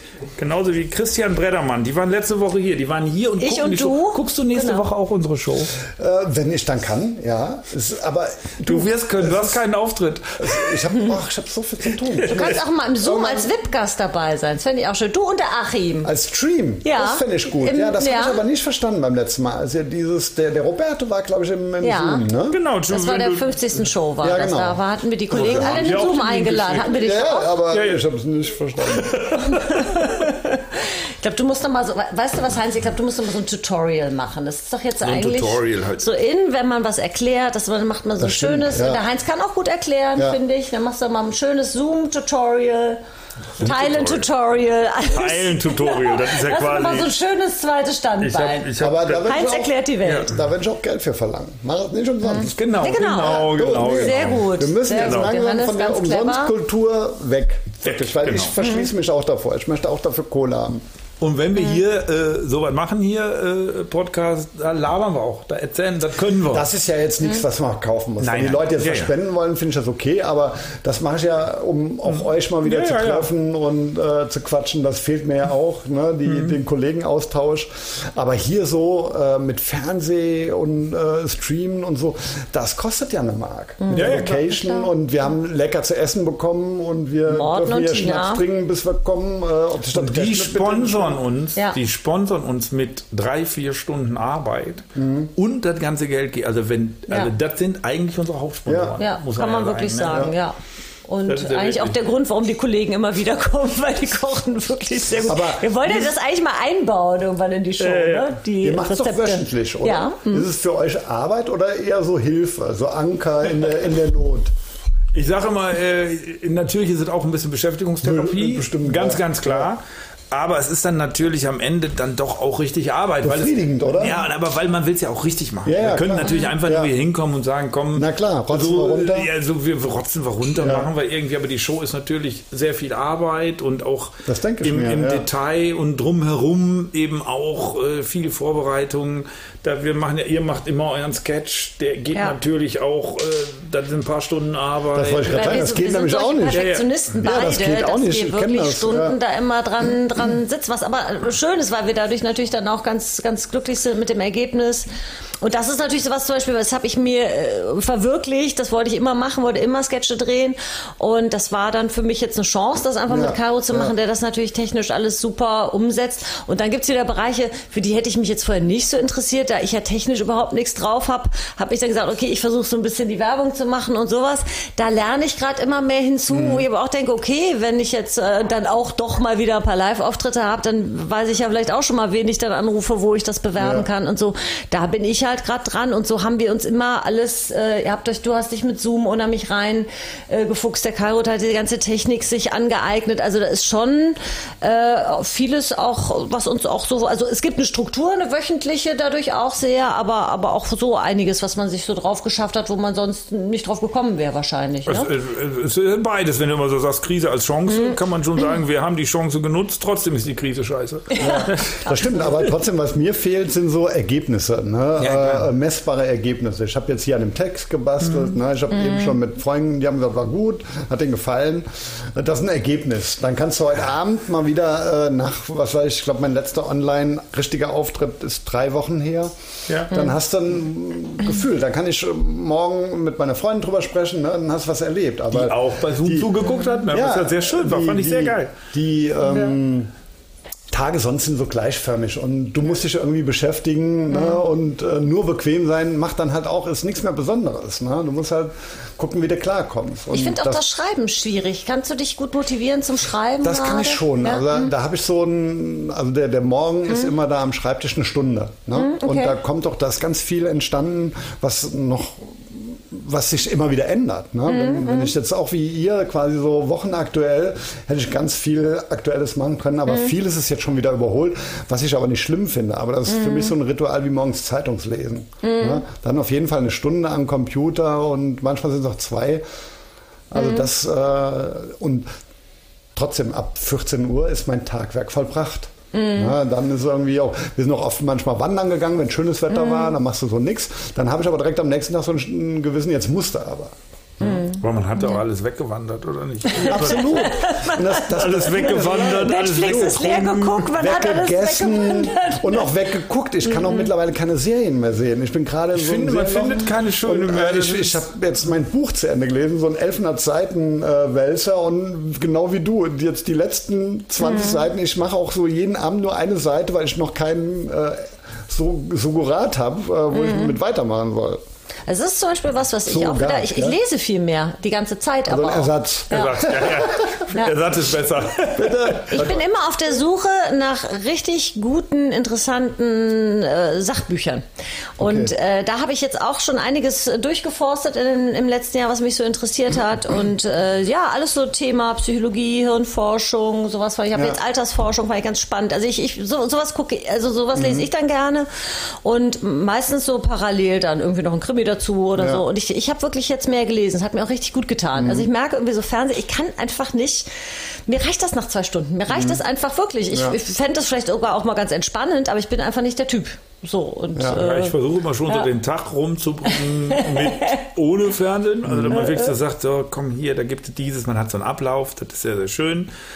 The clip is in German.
Genauso wie Christian Breddermann. Die waren letzte Woche hier. Die waren hier und Ich gucken und die Show. du? Guckst du nächste Genau. Woche auch unsere Show? Äh, wenn ich dann kann, ja. Ist, aber Du wirst können. Du hast keinen Auftritt. ich habe hab so viel zu tun. Du kannst auch mal im Zoom als VIP-Gast dabei sein. Das fände ich auch schön. Du und der Achim. Als Stream, Ja. das finde ich gut. Im- ja, das ja. habe ich aber nicht verstanden beim letzten Mal. Also dieses, der, der Roberto war, glaube ich, im, im Ja. Zoom, ne? Genau. Das war der du- 50. Show, war Ja, das. genau. Da war, hatten wir die Kollegen wir alle in den Zoom eingeladen. Hatten wir dich Ja, auch? ja, aber ich habe es nicht verstanden. Ich glaube, du musst noch mal so, weißt du was, Heinz? Ich glaube, du musst noch mal so ein Tutorial machen. Das ist doch jetzt ein eigentlich Tutorial halt. so in, wenn man was erklärt, dass man macht man so ein Das stimmt, schönes. ja. Der Heinz kann auch gut erklären, Ja. finde ich. Dann machst du mal ein schönes Zoom-Tutorial. Teilen-Tutorial. alles. Teilen-Tutorial, das ist ja Das ist quasi- mal so ein schönes zweites Ich hab, Standbein. ich hab, da wird Heinz ich auch, erklärt die Welt. Da werde ich auch Geld für verlangen. Mach es nicht umsonst. genau, Ja, genau. genau, genau, genau. Sehr gut. Wir müssen jetzt langsam von der. Umsonstkultur weg. Wirklich, weil genau. ich verschließe mich auch davor. Ich möchte auch dafür Kohle haben. Und wenn wir Mhm. hier äh, sowas machen, hier äh, Podcast, da labern wir auch, da erzählen, das können wir. Das ist ja jetzt nichts, was man kaufen muss. Nein, Wenn die nein. Leute jetzt Ja, was ja. spenden wollen, finde ich das okay, aber das mache ich ja, um auch euch mal wieder Ja, zu ja, ja. treffen und äh, zu quatschen. Das fehlt mir ja auch, ne? die, Mhm. den Kollegenaustausch. Aber hier so äh, mit Fernseh und äh, Streamen und so, das kostet ja eine Mark. Mit Ja, der ja, klar. Location und wir haben lecker zu essen bekommen und wir Morten dürfen hier. Schnaps trinken, bis wir kommen. Äh, ob sich das Und die mit dem- sponsern uns, Ja. die sponsern uns mit drei, vier Stunden Arbeit und das ganze Geld geht. Also wenn, also das sind eigentlich unsere Hauptsponsoren. Ja, muss kann man wirklich ne? sagen, ja. Und eigentlich auch wirklich- der Grund, warum die Kollegen immer wieder kommen, weil die kochen wirklich sehr gut. Aber Wir wollen ja das eigentlich mal einbauen irgendwann in die Show, ne? Die Ihr macht es doch wöchentlich, oder? Ja. hm. Ist es für euch Arbeit oder eher so Hilfe, so Anker in der, in der Not? Ich sage mal, äh, natürlich ist es auch ein bisschen Beschäftigungstherapie, Bestimmt, ganz, ja. ganz klar. Aber es ist dann natürlich am Ende dann doch auch richtig Arbeit. weil Befriedigend, es, oder? Ja, aber weil man will es ja auch richtig machen. Ja, ja, wir können klar. natürlich einfach Ja. nur hier hinkommen und sagen, komm, Na klar, rotzen so, wir runter. Ja, so wir rotzen wir runter, Ja. machen wir irgendwie. Aber die Show ist natürlich sehr viel Arbeit und auch Das denke ich im, mir, im ja. Detail und drumherum eben auch äh, viel Vorbereitung. Da wir machen ja, ihr macht immer euren Sketch, der geht Ja. natürlich auch, äh, das sind ein paar Stunden Arbeit. Das wollte ich gerade sagen, das so- geht nämlich auch nicht. Perfektionisten Ja, beide, das geht auch dass nicht. Ich wir wirklich das, Stunden ja. da immer dran, dran sitzen. Was aber schön ist, weil wir dadurch natürlich dann auch ganz, ganz glücklich sind mit dem Ergebnis. Und das ist natürlich sowas zum Beispiel, das habe ich mir äh, verwirklicht, das wollte ich immer machen, wollte immer Sketche drehen. Und das war dann für mich jetzt eine Chance, das einfach Ja, mit Caro zu ja. machen, der das natürlich technisch alles super umsetzt. Und dann gibt's wieder Bereiche, für die hätte ich mich jetzt vorher nicht so interessiert, da ich ja technisch überhaupt nichts drauf habe, habe ich dann gesagt, okay, ich versuche so ein bisschen die Werbung zu machen und sowas. Da lerne ich gerade immer mehr hinzu, Mhm. wo ich aber auch denke, okay, wenn ich jetzt äh, dann auch doch mal wieder ein paar Live-Auftritte habe, dann weiß ich ja vielleicht auch schon mal, wen ich dann anrufe, wo ich das bewerben Ja. kann und so. Da bin ich halt gerade dran und so haben wir uns immer alles, äh, ihr habt euch, du hast dich mit Zoom unheimlich rein äh, gefuchst, der Kairo hat die ganze Technik sich angeeignet, also da ist schon äh, vieles auch, was uns auch so, also es gibt eine Struktur, eine wöchentliche dadurch auch sehr, aber, aber auch so einiges, was man sich so drauf geschafft hat, wo man sonst nicht drauf gekommen wäre wahrscheinlich. Ne? Es, es, ist beides, wenn du immer so sagst, Krise als Chance, mhm. kann man schon sagen, wir haben die Chance genutzt, trotzdem ist die Krise scheiße. Ja, das stimmt, aber trotzdem, was mir fehlt, sind so Ergebnisse, ne? Ja, äh, messbare Ergebnisse. Ich habe jetzt hier an dem Text gebastelt, mhm. ne? ich habe mhm. eben schon mit Freunden, die haben gesagt, war gut, hat denen gefallen. Das ist ein Ergebnis. Dann kannst du heute Abend mal wieder äh, nach, was weiß ich, ich glaube, mein letzter online richtiger Auftritt ist drei Wochen her. Ja. Dann hast du ein Gefühl. Dann kann ich morgen mit meiner Freundin drüber sprechen, ne? dann hast du was erlebt. Aber die auch bei Zoom die, zugeguckt hat, ne? ja, was ja sehr schön war, die, fand ich sehr geil. Die, ähm, Tage sonst sind so gleichförmig und du musst dich irgendwie beschäftigen ne? und äh, nur bequem sein macht dann halt auch ist nichts mehr Besonderes. Ne? Du musst halt gucken, wie du klarkommst. Und ich finde auch das, das, Schreiben schwierig. Kannst du dich gut motivieren zum Schreiben? Das gerade? kann ich schon. Ja? Also hm. da habe ich so ein, also der, der Morgen hm. ist immer da am Schreibtisch eine Stunde. Ne? Hm, okay. Und da kommt doch das ganz viel entstanden, was noch was sich immer wieder ändert. Ne? Mhm. Wenn, wenn, ich jetzt auch wie ihr quasi so wochenaktuell hätte ich ganz viel Aktuelles machen können, aber mhm. vieles ist jetzt schon wieder überholt, was ich aber nicht schlimm finde. Aber das ist mhm. für mich so ein Ritual wie morgens Zeitungslesen. Mhm. Ne? Dann auf jeden Fall eine Stunde am Computer und manchmal sind es auch zwei. Also mhm. das äh, und trotzdem ab 14 Uhr ist mein Tagwerk vollbracht. Mhm. Ja, dann ist irgendwie auch, wir sind auch oft manchmal wandern gegangen, wenn schönes Wetter mhm. war, dann machst du so nichts. Dann habe ich aber direkt am nächsten Tag so einen gewissen, jetzt musste aber. Mhm. Aber man hat auch alles weggewandert, oder nicht? Absolut. Das, das, alles weggewandert, alles weggeguckt, man weggegessen und auch weggeguckt. Ich kann mhm. auch mittlerweile keine Serien mehr sehen. Ich bin gerade so finde, man findet keine schöne mehr. Äh, ich, ich habe jetzt mein Buch zu Ende gelesen, so ein 1100 Seiten äh, Wälzer und genau wie du, jetzt die letzten 20 mhm. Seiten, ich mache auch so jeden Abend nur eine Seite, weil ich noch keinen äh, so, Sugurat habe, äh, wo mhm. ich mit weitermachen soll. Es ist zum Beispiel was, was so ich auch wieder, ich, ich, lese viel mehr die ganze Zeit. Also aber ein Ersatz. Ja. Ersatz, ja, ja. Ersatz ist besser. Bitte. Ich bin immer auf der Suche nach richtig guten, interessanten äh, Sachbüchern. Und okay. äh, da habe ich jetzt auch schon einiges durchgeforstet in, im letzten Jahr, was mich so interessiert hat. Und äh, ja, alles so Thema Psychologie, Hirnforschung, sowas. Ich habe jetzt Altersforschung, war ich ganz spannend. Also ich, ich so, sowas gucke, also sowas mhm. lese ich dann gerne. Und meistens so parallel dann irgendwie noch ein Krimi dazu oder ja. so. Und ich, ich habe wirklich jetzt mehr gelesen. Es hat mir auch richtig gut getan. Mhm. Also ich merke irgendwie so Fernsehen, ich kann einfach nicht, mir reicht das nach zwei Stunden. Mir reicht mhm. das einfach wirklich. Ich, ja. ich fände das vielleicht sogar auch mal ganz entspannend, aber ich bin einfach nicht der Typ. So, und, ja, äh, ich versuche immer schon ja. so den Tag rumzubringen mit ohne Fernsehen. Also wenn man wirklich so sagt, so komm hier, da gibt es dieses, man hat so einen Ablauf, das ist sehr, sehr schön.